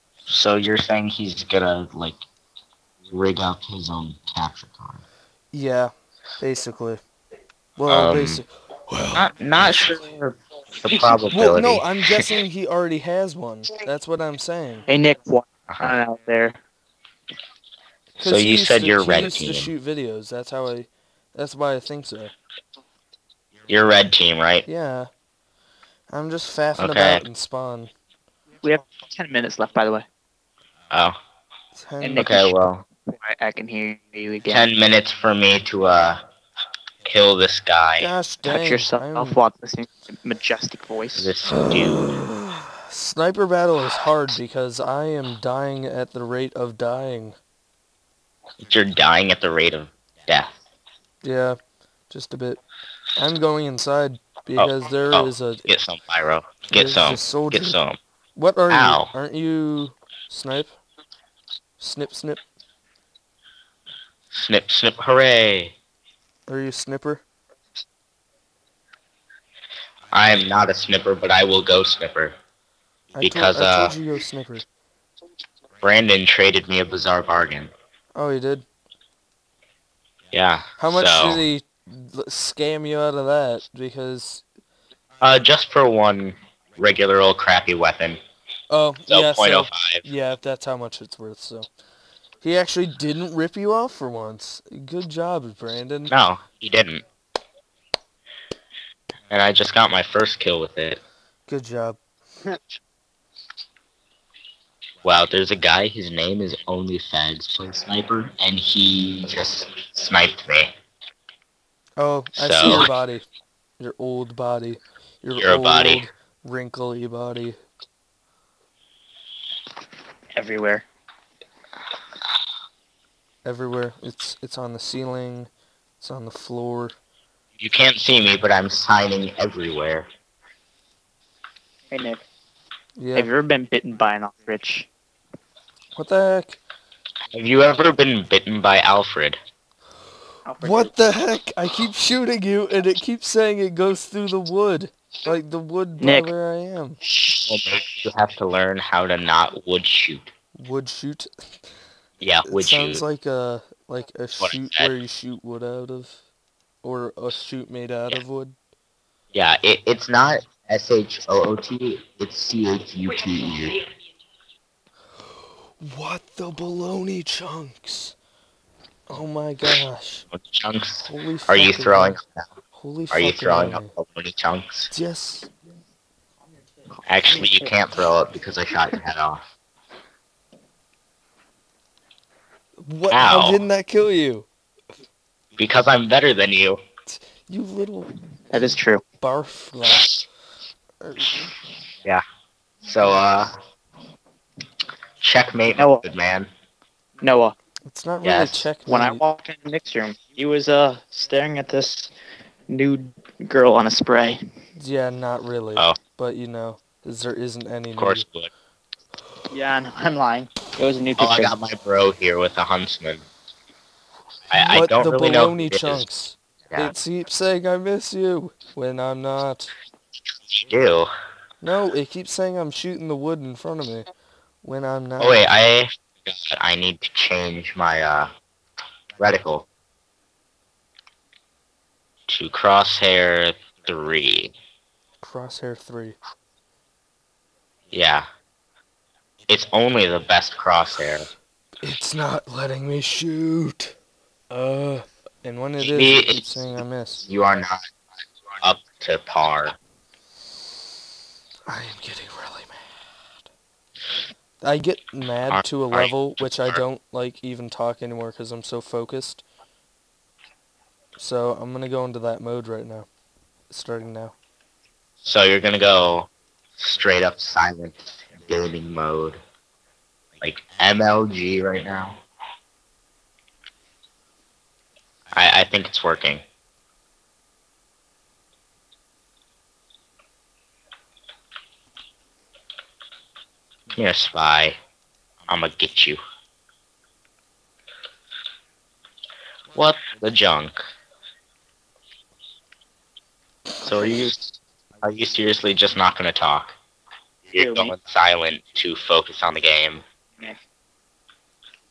so you're saying he's gonna like rig up his own capture card? yeah, basically. Well, Um, basically. Not not sure the Well, probability. no, I'm guessing he already has one. That's what I'm saying. Hey Nick, what Uh-huh. out there? So you said to- you're he red used to shoot videos. That's how I. That's why I think so. You're red team, right? Yeah. I'm just faffing Okay. about in spawn. We have ten minutes left, by the way. Oh. And Nick- okay. Well, I, I can hear you again. ten minutes for me to uh kill this guy. Gosh Touch yourself I'm- while listening to majestic voice. This dude. Sniper battle is hard because I am dying at the rate of dying. You're dying at the rate of death. Yeah, just a bit. I'm going inside because there is oh, a Get some, Pyro. Get some. a soldier. Get some. What are Ow. you? Aren't you snipe? Snip snip. Snip, snip, hooray! Are you a snipper? I am not a snipper, but I will go snipper. I Because, told, I told uh, you go snipper. Brandon traded me a Bazaar Bargain. Oh, he did. Yeah. How much so, did he scam you out of that? Because Uh, just for one regular old crappy weapon. oh So yeah, so 0.05. yeah, that's how much it's worth. So he actually didn't rip you off for once. Good job, Brandon. No, he didn't. And I just got my first kill with it. Good job. Wow, there's a guy. His name is Only Fags Play Sniper, and he just sniped me. Oh, I see your body. Your old body. Your Your old, body. wrinkly body. Everywhere. Everywhere. It's it's on the ceiling. It's on the floor. You can't see me, but I'm signing everywhere. Hey Nick, Yeah. have you ever been bitten by an ostrich? What the heck? Have you ever been bitten by Alfred? What the heck? I keep shooting you, and it keeps saying it goes through the wood, like the wood Nick. where I am. Well, you have to learn how to not wood shoot. Wood shoot. Yeah, It wood sounds shoot. like a like a what shoot where you shoot wood out of, or a shoot made out Yeah. of wood. Yeah, it, it's not S H O O T. It's C H U T E. What the baloney chunks? Oh my gosh! Chunks. Holy. Are you throwing? hell. Holy. Are you throwing up baloney chunks? Yes. Actually, you can't throw it because I shot your head off. What? How didn't that kill you? Because I'm better than you. You little That is true. barf. yeah. So, uh, checkmate, No. good man. Noah, It's not really Yes. check. when I walked in Nick's room, he was uh staring at this nude girl on a spray. Yeah, not really. Oh. But you know, there isn't any. Of course, would. Yeah, I know, I'm lying. It was a nude Oh, I got my bro here with a huntsman. I, I don't the really know. who baloney chunks? Yeah, It keeps saying I miss you when I'm not. you do. No, it keeps saying I'm shooting the wood in front of me when I'm not. Oh wait, I forgot I need to change my uh reticle to crosshair three. Crosshair three. Yeah, it's only the best crosshair. It's not letting me shoot. Uh, and when it is, it it's- saying I miss. You are not up to par. I am getting really mad. I get mad Are- to a you- level which I don't like even talk anymore because I'm so focused. So I'm gonna go into that mode right now, starting now. So you're gonna go straight up silent gaming mode, like MLG right now. I I think it's working. You're a spy. I'ma get you. What the junk? So are you are you seriously just not gonna talk? You're Who, me? going silent to focus on the game.